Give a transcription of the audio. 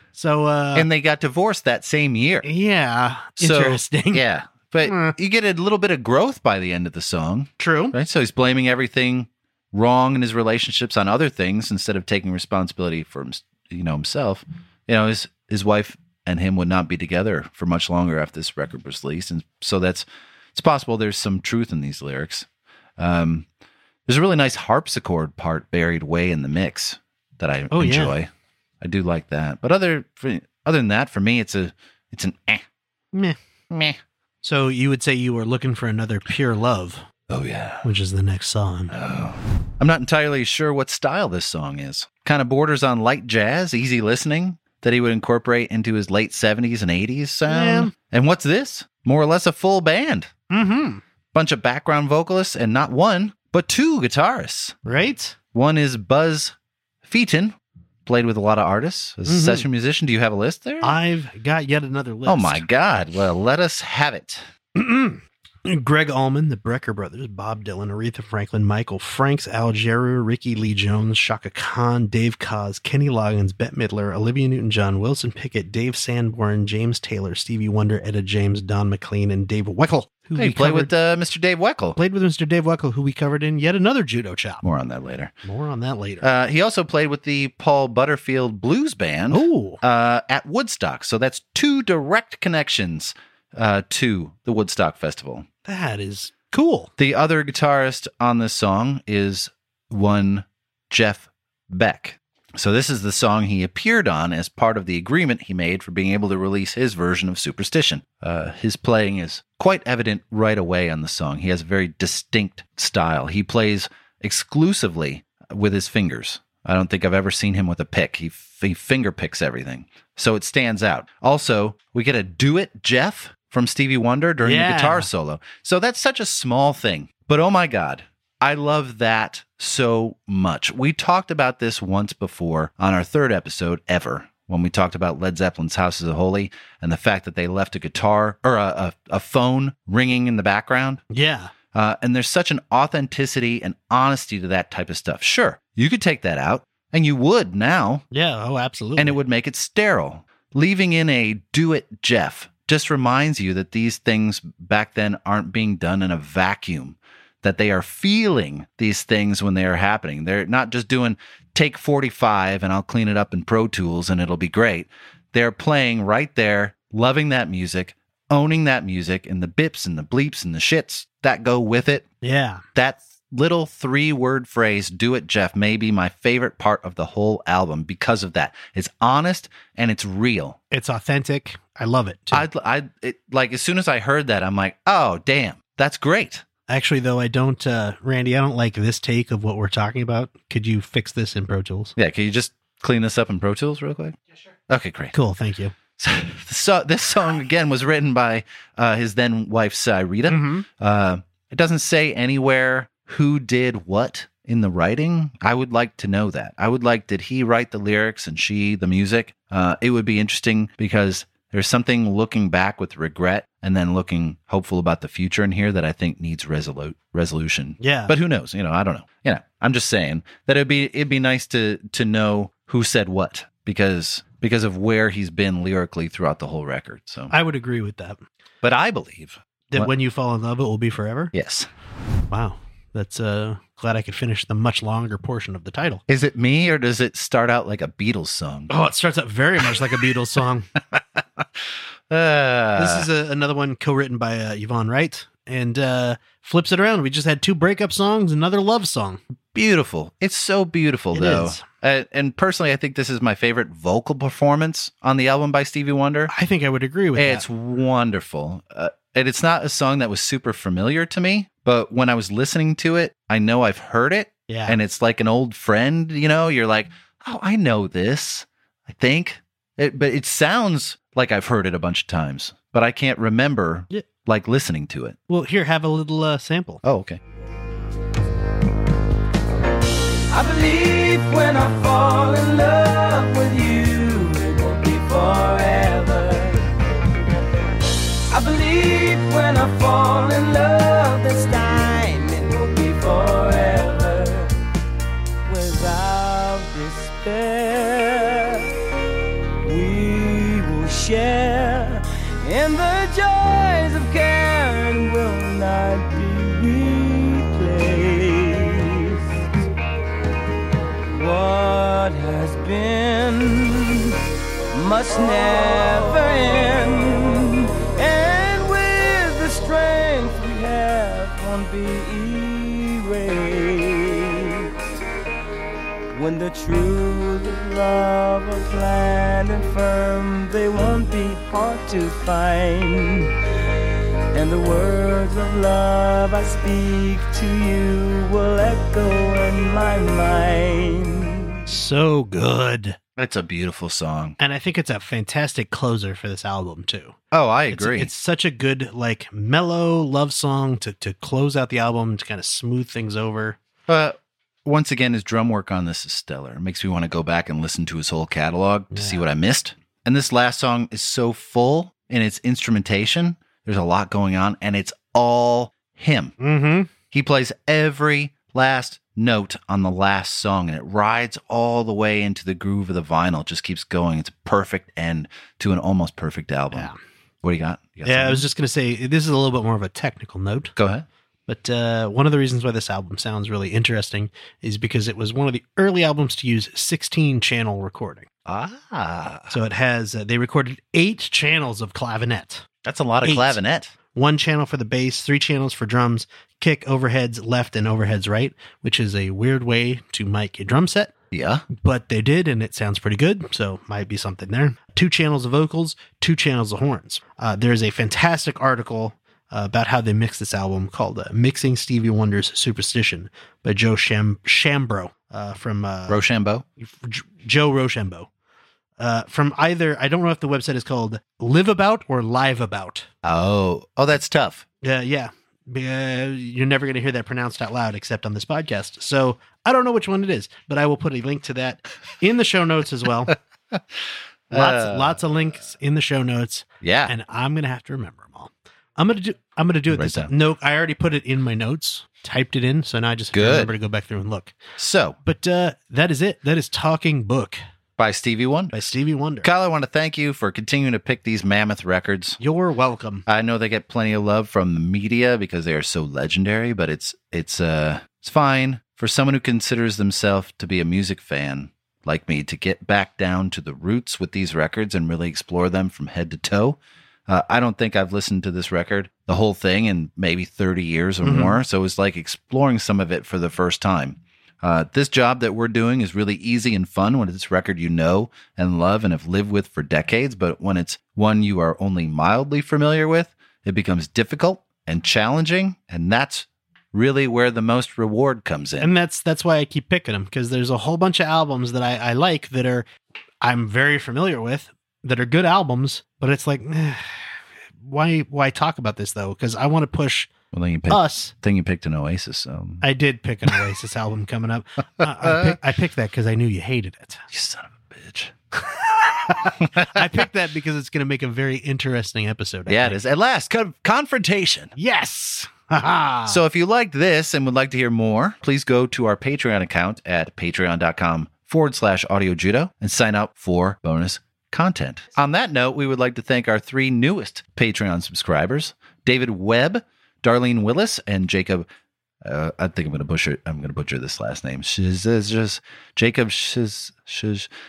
So, uh, and they got divorced that same year. yeah, So, interesting. Yeah, but Hmm. you get a little bit of growth by the end of the song. True. Right. So he's blaming everything wrong in his relationships on other things instead of taking responsibility for him, you know himself. You know his his wife and him would not be together for much longer after this record was released, and so that's it's possible there's some truth in these lyrics. Um, there's a really nice harpsichord part buried way in the mix that I Oh, yeah. enjoy. I do like that, but other for, other than that, for me, it's a it's an eh, Meh. meh. So you would say you were looking for another pure love, Oh yeah. which is the next song. Uh, I'm not entirely sure what style this song is. Kind of borders on light jazz, easy listening, that he would incorporate into his late 70s and 80s sound. And what's this? More or less a full band. Mm-hmm. Bunch of background vocalists and not one, but two guitarists. Right? One is Buzz Featon, played with a lot of artists as a Mhm. session musician. Do you have a list there? I've got yet another list. Oh my God. Well, let us have it. Greg Allman, the Brecker Brothers, Bob Dylan, Aretha Franklin, Michael Franks, Al Jarreau, Ricky Lee Jones, Shaka Khan, Dave Koz, Kenny Loggins, Bette Midler, Olivia Newton-John, Wilson Pickett, Dave Sanborn, James Taylor, Stevie Wonder, Etta James, Don McLean, and Dave Weckl. Who Hey, we play covered- with uh, Mr. Dave Weckl. played with Mr. Dave Weckl, who we covered in yet another judo chop. More on that later. More on that later. Uh, he also played with the Paul Butterfield Blues Band. oh, uh, at Woodstock. So that's two direct connections uh, to the Woodstock Festival. that is cool. The other guitarist on this song is one Jeff Beck. So this is the song he appeared on as part of the agreement he made for being able to release his version of Superstition. Uh, his playing is quite evident right away on the song. He has a very distinct style. He plays exclusively with his fingers. I don't think I've ever seen him with a pick. He, f- he finger picks everything. So it stands out. Also, we get a do it Jeff from Stevie Wonder during the Yeah. guitar solo. So that's such a small thing. But oh my God, I love that so much. We talked about this once before on our third episode ever when we talked about Led Zeppelin's House is a Holy and the fact that they left a guitar or a, a, a phone ringing in the background. Yeah. Uh, and there's such an authenticity and honesty to that type of stuff. Sure, you could take that out, and you would now, Yeah. Oh, absolutely. and it would make it sterile. Leaving in a do it Jeff just reminds you that these things back then aren't being done in a vacuum, that they are feeling these things when they are happening. They're not just doing take 45 and I'll clean it up in Pro Tools and it'll be great. They're playing right there, loving that music, owning that music, and the bips and the bleeps and the shits that go with it Yeah. that little three word phrase, Do It Jeff, may be my favorite part of the whole album because of that. It's honest and it's real. It's authentic. I love it. too. I, I, it, like, as soon as I heard that, I'm like, oh, damn, that's great. Actually, though, I don't, uh, Randy, I don't like this take of what we're talking about. Could you fix this in Pro Tools? Yeah, can you just clean this up in Pro Tools real quick? Yeah, sure. Okay, great. Cool. Thank you. So, so this song again was written by uh, his then wife Cyrita. Mhm. Uh, it doesn't say anywhere who did what in the writing. I would like to know that. I would like did he write the lyrics and she the music? Uh, it would be interesting because there's something looking back with regret and then looking hopeful about the future in here that I think needs resolu- resolution. Yeah. But who knows? You know, I don't know. You know, I'm just saying that it'd be it'd be nice to to know who said what because because of where he's been lyrically throughout the whole record. So, I would agree with that. but I believe That What? when you fall in love, it will be forever. yes. Wow. That's uh, glad I could finish the much longer portion of the title. Is it me or does it start out like a Beatles song? Oh, it starts out very much like a Beatles song. Uh, this is a, another one co-written by uh, Yvonne Wright and uh, flips it around. We just had two breakup songs, another love song. beautiful. It's so beautiful, It though. is. Uh, and personally, I think this is my favorite vocal performance on the album by Stevie Wonder. I think I would agree with It's that. wonderful. Uh, and it's not a song that was super familiar to me, but when I was listening to it, I know I've heard it. Yeah. And it's like an old friend, you know, you're like, oh, I know this, I think. It, but it sounds like I've heard it a bunch of times, but I can't remember Yeah. like listening to it. well, here, have a little uh, sample. Oh, okay. I believe when I fall in love with you, it won't be forever. I believe when I fall in love this time, it won't be forever. Without despair, we will share in the joys of care and will not be replaced what has been must never end. And with the strength we have, won't be erased. When the truth of love are planned and firm, they won't be hard to find. And the words of love I speak to you will echo in my mind. So good. That's a beautiful song. And I think it's a fantastic closer for this album too. Oh, I It's- agree. It's, such a good like mellow love song to to close out the album to kind of smooth things over. Uh, once again, his drum work on this is stellar. It makes me want to go back and listen to his whole catalog to see Yeah. what I missed. And this last song is so full in its instrumentation. There's a lot going on, and it's all him. Mm-hmm. He plays every last note on the last song, and it rides all the way into the groove of the vinyl. It just keeps going. It's a perfect end to an almost perfect album. Yeah. What do you got? You got Yeah, I something? was just gonna say this is a little bit more of a technical note. go ahead. But uh, one of the reasons why this album sounds really interesting is because it was one of the early albums to use 16 channel recording. Ah, So it has, uh, they recorded eight channels of clavinet that's a lot of Eight. clavinet. one channel for the bass, three channels for drums, kick, overheads left, and overheads right, which is a weird way to mic a drum set. Yeah. But they did, and it sounds pretty good, so might be something there. Two channels of vocals, two channels of horns. Uh, there's a fantastic article uh, about how they mixed this album called uh, Mixing Stevie Wonder's Superstition by Joe Sham- Shambro uh, from uh, Rochambeau. J- Joe Rochambeau. Uh, from either, I don't know if the website is called Live About or Live About. Oh, oh, that's tough. Uh, yeah. Uh, you're never going to hear that pronounced out loud except on this podcast. So I don't know which one it is, but I will put a link to that in the show notes as well. lots, Uh. lots of links in the show notes, Yeah. and I'm going to have to remember them all. I'm going to do. I'm going to do it Write this time. down. No, I already put it in my notes, typed it in, so now I just have to Good. remember to go back through and look. so, But uh, that is it. That is Talking Book by Stevie Wonder. by Stevie Wonder. Kyle, I want to thank you for continuing to pick these mammoth records. You're welcome. I know they get plenty of love from the media because they are so legendary, but it's it's uh it's fine for someone who considers themselves to be a music fan like me to get back down to the roots with these records and really explore them from head to toe. Uh, I don't think I've listened to this record, the whole thing, in maybe 30 years or Mhm. more. So it was like exploring some of it for the first time. Uh, this job that we're doing is really easy and fun when it's a record you know and love and have lived with for decades. But when it's one you are only mildly familiar with, it becomes difficult and challenging. And that's really where the most reward comes in. and that's that's why I keep picking them because there's a whole bunch of albums that I, I like that are I'm very familiar with that are good albums, but it's like eh, why why talk about this though? Because I want to push well, then you picked, us. then you picked an Oasis. So I did pick an Oasis album coming up. Uh, I, pick, I picked that because I knew you hated it. you son of a bitch. I picked that because it's going to make a very interesting episode. I Yeah, it think. is. At last, con- confrontation. Yes. Ha-ha. So if you liked this and would like to hear more, please go to our Patreon account at patreon.com forward slash audio judo and sign up for bonus content. On that note, we would like to thank our three newest Patreon subscribers, David Webb, Darlene Willis, and Jacob. Uh, I think I'm going to butcher. I'm going to butcher this last name. Shiz, is just Jacob Shiz, Shiz,